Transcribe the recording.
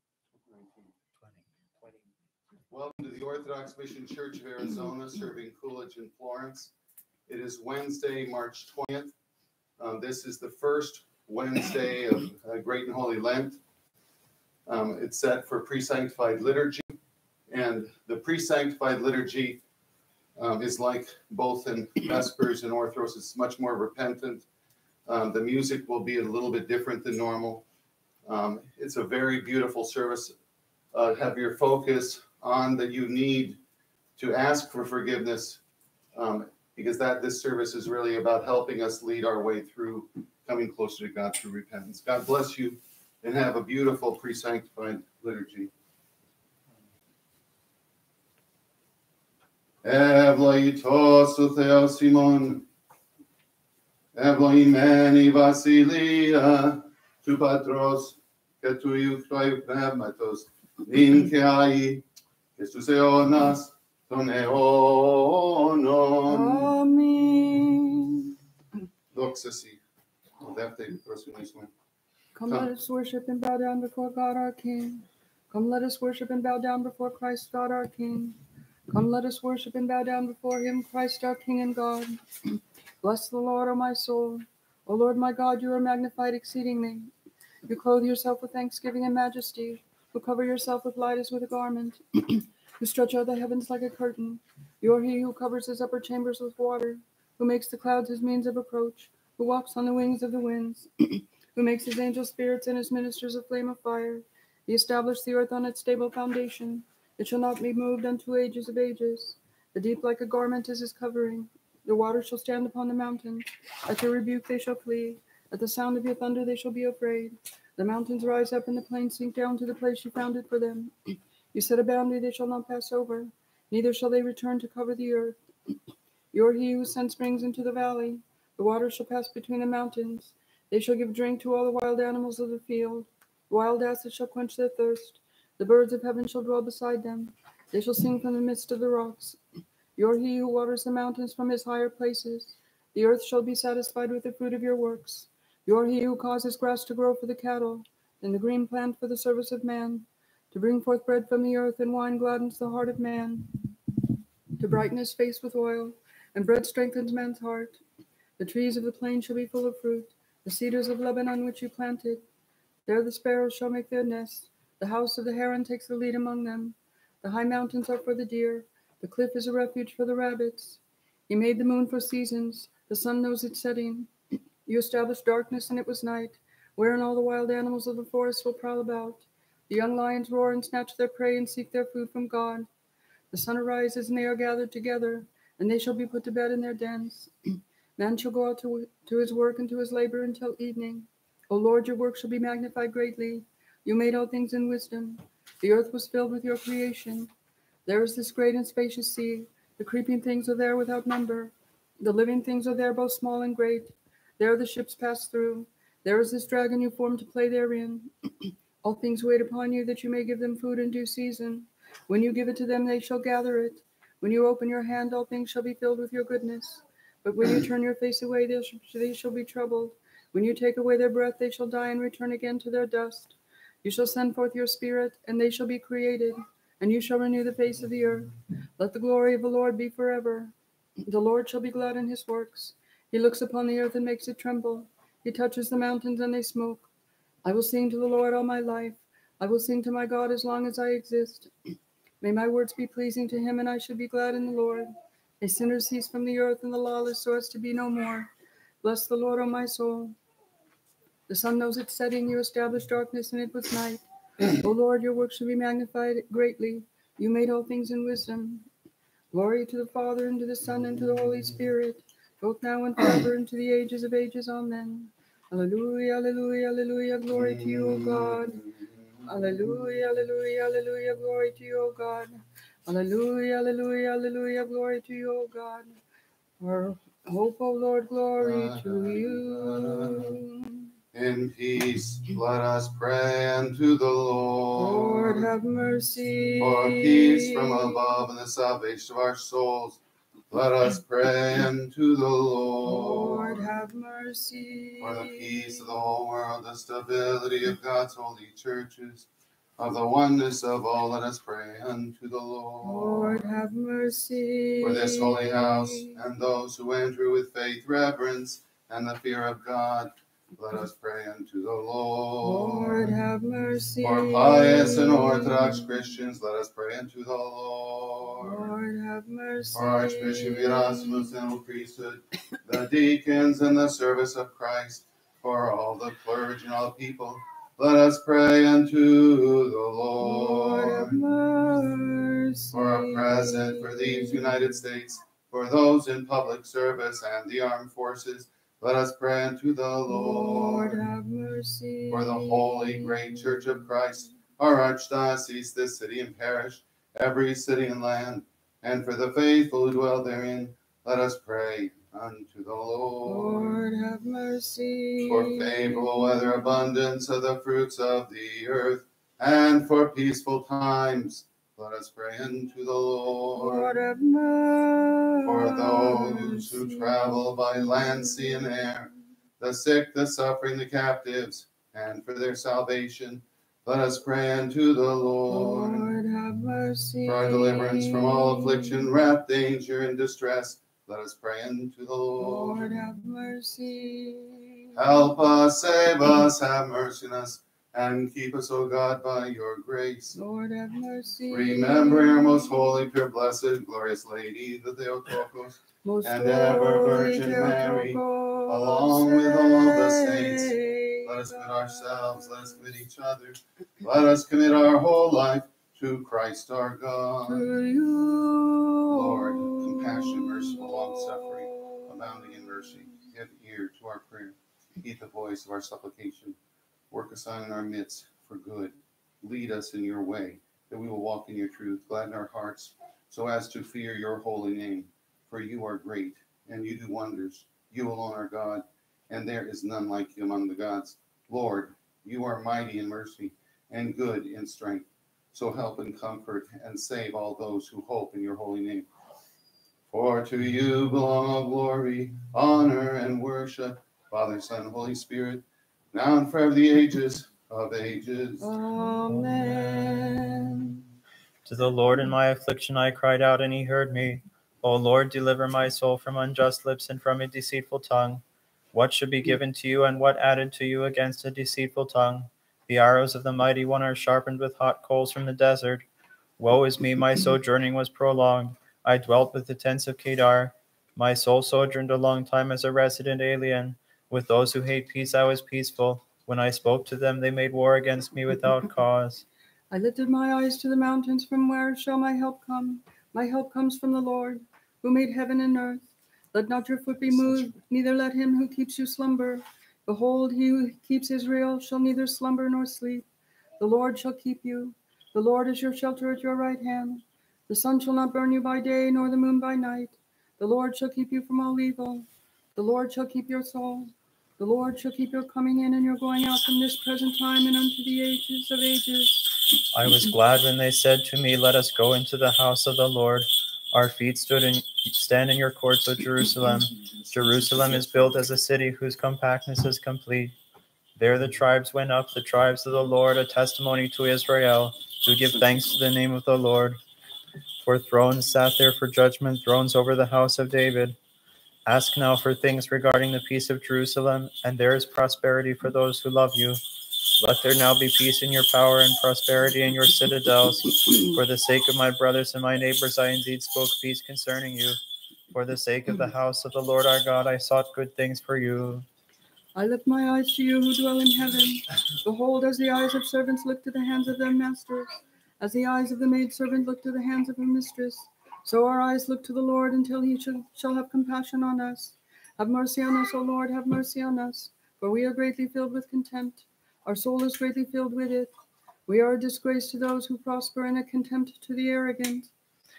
Welcome to the Orthodox Mission Church of Arizona, serving Coolidge and Florence. It is Wednesday, March 20th. Um, this is the first Wednesday of uh, Great and Holy Lent. Um, it's set for pre-sanctified liturgy, and the pre-sanctified liturgy um, is like both in Vespers and Orthros. It's much more repentant. Um, the music will be a little bit different than normal. Um, it's a very beautiful service. Uh, have your focus on that you need to ask for forgiveness um, because that this service is really about helping us lead our way through coming closer to God through repentance. God bless you and have a beautiful pre-sanctified liturgy. Theo Simon, Evlaimeni Vasilia, tu patros, que tu iutroi pneumatos, nin que ai, Jesus eonas, ton eonon. Amen. Doxa si. Odepte prosumismo. Come, Come. let us worship and bow down before God our King. Come, let us worship and bow down before Christ God our King. Come, let us worship and bow down before him, Christ our King and God. Bless the Lord, O my soul. O Lord my God, you are magnified exceedingly. You clothe yourself with thanksgiving and majesty, who cover yourself with light as with a garment, who stretch out the heavens like a curtain. You are he who covers his upper chambers with water, who makes the clouds his means of approach, who walks on the wings of the winds, who makes his angel spirits and his ministers a flame of fire. He established the earth on its stable foundation. It shall not be moved unto ages of ages. The deep like a garment is his covering. The waters shall stand upon the mountains. At your rebuke they shall flee. At the sound of your thunder they shall be afraid. The mountains rise up and the plains sink down to the place you founded for them. You set a boundary they shall not pass over, neither shall they return to cover the earth. You are he who sends springs into the valley. The waters shall pass between the mountains. They shall give drink to all the wild animals of the field. Wild asses shall quench their thirst. The birds of heaven shall dwell beside them. They shall sing from the midst of the rocks. You are he who waters the mountains from his higher places. The earth shall be satisfied with the fruit of your works. You are he who causes grass to grow for the cattle, and the green plant for the service of man, to bring forth bread from the earth, and wine gladdens the heart of man, to brighten his face with oil, and bread strengthens man's heart. The trees of the plain shall be full of fruit, the cedars of Lebanon which you planted. There the sparrows shall make their nests. The house of the heron takes the lead among them. The high mountains are for the deer. The cliff is a refuge for the rabbits. He made the moon for seasons. The sun knows its setting. You established darkness, and it was night, wherein all the wild animals of the forest will prowl about. The young lions roar and snatch their prey and seek their food from God. The sun arises, and they are gathered together, and they shall be put to bed in their dens. Man shall go out to, to his work and to his labor until evening. O Lord, your work shall be magnified greatly. You made all things in wisdom. The earth was filled with your creation. There is this great and spacious sea. The creeping things are there without number. The living things are there, both small and great. There the ships pass through. There is this dragon you formed to play therein. all things wait upon you that you may give them food in due season. When you give it to them, they shall gather it. When you open your hand, all things shall be filled with your goodness. But when you turn your face away, they shall, they shall be troubled. When you take away their breath, they shall die and return again to their dust. You shall send forth your spirit, and they shall be created, and you shall renew the face of the earth. Let the glory of the Lord be forever. The Lord shall be glad in his works. He looks upon the earth and makes it tremble. He touches the mountains and they smoke. I will sing to the Lord all my life. I will sing to my God as long as I exist. May my words be pleasing to him, and I should be glad in the Lord. May sinners cease from the earth, and the lawless so as to be no more. Bless the Lord, O my soul. The sun knows its setting, you established darkness, and it was night. o Lord, your work shall be magnified greatly. You made all things in wisdom. Glory to the Father, and to the Son, and to the Holy Spirit, both now and forever, and to the ages of ages. Amen. Hallelujah, hallelujah, hallelujah. Glory to you, O God. Hallelujah, hallelujah, hallelujah. Glory to you, O God. Hallelujah, hallelujah, hallelujah. Glory to you, O God. Our hope, O Lord, glory to you. In peace, let us pray unto the Lord. Lord, have mercy. For peace from above and the salvation of our souls. Let us pray unto the Lord, Lord. have mercy. For the peace of the whole world, the stability of God's holy churches, of the oneness of all, let us pray unto the Lord, Lord. have mercy. For this holy house and those who enter with faith, reverence, and the fear of God, let us pray unto the Lord, Lord. have mercy. For pious and orthodox Christians, let us pray unto the Lord. Lord, have mercy. For Archbishop Erasmus and the priesthood, the deacons and the service of Christ, for all the clergy and all people, let us pray unto the Lord, have mercy. For our president, for these United States, for those in public service and the armed forces, let us pray unto the Lord, Lord. have mercy. For the holy, great Church of Christ, our archdiocese, this city and parish, every city and land, and for the faithful who dwell therein, let us pray unto the Lord. Lord, have mercy. For favorable weather, abundance of the fruits of the earth, and for peaceful times, let us pray unto the Lord, Lord. For those who travel by land, sea, and air, the sick, the suffering, the captives, and for their salvation, let us pray unto the Lord. Lord, have mercy. For our deliverance from all affliction, wrath, danger, and distress, let us pray unto the Lord, Lord. have mercy. Help us, save us, have mercy on us, and keep us, O God, by your grace. Lord, have mercy. Remember our most holy, pure, blessed, glorious Lady, the Theotokos, Most and ever Virgin Mary, along with all the saints, Let us commit ourselves, let us commit each other, let us commit our whole life to Christ our God. to you. Lord, compassionate, merciful, long-suffering, abounding in mercy, give ear to our prayer, heed the voice of our supplication, work on in our midst for good, lead us in your way, that we will walk in your truth, gladden our hearts, so as to fear your holy name. For you are great, and you do wonders. You alone are God, and there is none like you among the gods. Lord, you are mighty in mercy and good in strength. So help and comfort and save all those who hope in your holy name. For to you belong all glory, honor, and worship, Father, Son, Holy Spirit, now and forever the ages of ages. Amen. To the Lord in my affliction I cried out, and he heard me. O Lord, deliver my soul from unjust lips and from a deceitful tongue. What should be given to you, and what added to you against a deceitful tongue? The arrows of the mighty one are sharpened with hot coals from the desert. Woe is me, my sojourning was prolonged. I dwelt with the tents of Kedar. My soul sojourned a long time as a resident alien. With those who hate peace, I was peaceful. When I spoke to them, they made war against me without cause. I lifted my eyes to the mountains. From where shall my help come? My help comes from the Lord, who made heaven and earth. Let not your foot be moved, neither let him who keeps you slumber. Behold, he who keeps Israel shall neither slumber nor sleep. The Lord shall keep you. The Lord is your shelter at your right hand. The sun shall not burn you by day, nor the moon by night. The Lord shall keep you from all evil. The Lord shall keep your soul. The Lord shall keep your coming in and your going out from this present time and unto the ages of ages. I was glad when they said to me, Let us go into the house of the Lord. Our feet stood in stand in your courts, O Jerusalem. Jerusalem is built as a city whose compactness is complete. There the tribes went up, the tribes of the Lord, a testimony to Israel, to give thanks to the name of the Lord. For thrones sat there for judgment, thrones over the house of David. Ask now for things regarding the peace of Jerusalem, and there is prosperity for those who love you. Let there now be peace in your power and prosperity in your citadels. For the sake of my brothers and my neighbors, I indeed spoke peace concerning you. For the sake of the house of the Lord our God, I sought good things for you. I lift my eyes to you who dwell in heaven. Behold, as the eyes of servants look to the hands of their masters, as the eyes of the maidservant look to the hands of her mistress, so our eyes look to the Lord until he shall, shall have compassion on us. Have mercy on us, O Lord, have mercy on us, for we are greatly filled with contempt. Our soul is greatly filled with it. We are a disgrace to those who prosper and a contempt to the arrogant.